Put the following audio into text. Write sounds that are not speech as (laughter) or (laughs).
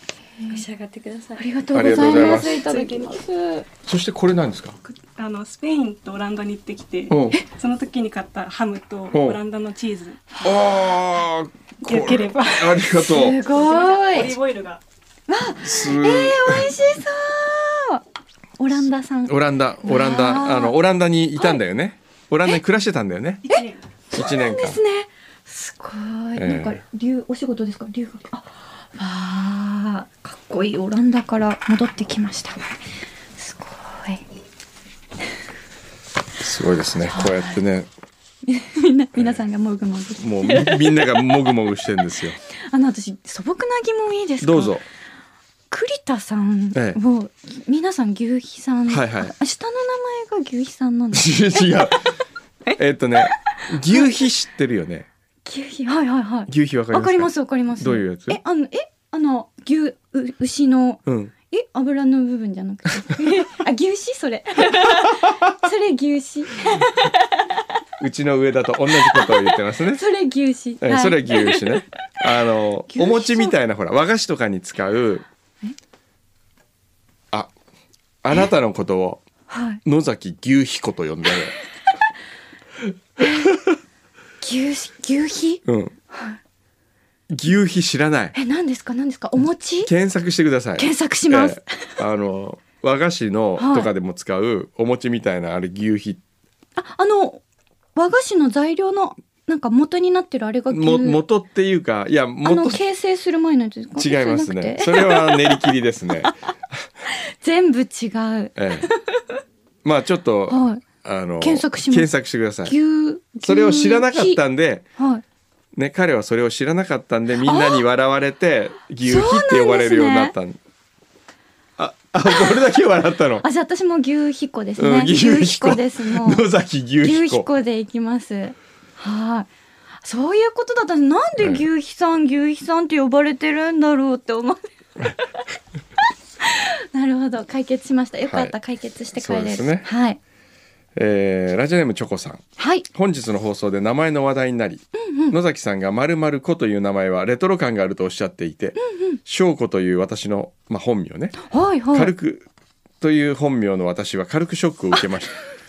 召し上がってくださあいりがとうございます。あいりがたとだうござきいま。ますそしてこれなんですか？あのスペインとオランダに行ってきてうん。その時に買ったハムとおオランダのチーズああ。これよければありがとう。すごオいリ。ーブオイルがす美味しそう。オランダさん。オランダ、オランわダ、ああのオランダにいたんだよね。オランダに暮らしてたんだよね。一年一年間。ね。すごい。ええなんか留お仕事ですか留学。あ、わあかっこいいオランダから戻ってきました。すごい。すごいですね。こうやってね、みんな皆さんがもぐもぐ。もうみみんながもぐもぐしてんですよ。あの私素朴な疑問いいですか。どうぞ。栗田さんを、ええ皆さん牛皮さん、はいはいあ下の名前が牛皮さんなんです (laughs) 違う。えっとね、牛皮知ってるよね。牛皮はいはいはい牛皮わかりますか。わかりますわかりますどういうやつえあのえあの牛う牛のうん。え油の部分じゃなくて (laughs) あ牛脂それそれ牛脂うちの上だと同じことを言って (laughs) ますね。それ牛脂、えそれは牛脂ね。あ (laughs) の牛お脂餅みたいなほら和菓子とかに使う。あ、あなたのことをはい野崎牛彦と呼んで牛脂牛皮る。うん。牛皮知らない。え何ですか何ですかお餅検索してください。検索します、ええ。あの和菓子のはいとかでも使うお餅みたいなあれ牛皮。ああの和菓子の材料のなんか元になってるあれが牛も元っていうかいやあの元形成する前のやつですか違いまそすうじゃなくね。てそれは練り切りですね。 (laughs) 全部違うええ。まあちょっと。はいあの検索します検索してください。牛それを知らなかっ牛たんで、皮はいね、彼はそれを知らなかったんでみんなに笑われて牛皮って呼ばれるようになったんああこれだけ笑ったの、あじゃあ私も牛彦ですうねん牛彦です (laughs) もう野崎牛牛彦彦でいきます。はい。そういうことだったんですなんで牛肥さん、牛肥さんって呼ばれてるんだろうっ (laughs) て思う。なるほど、解決しました。よかった、はい解決して帰れそうる。ですねはい。えーラジオネームチョコさんはい。本日の放送で名前の話題になり、野崎さんが「まる子」という名前はレトロ感があるとおっしゃっていて翔子、という私の、まあ、本名ねはい、はい。軽くという本名の私は軽くショックを受け (laughs) ました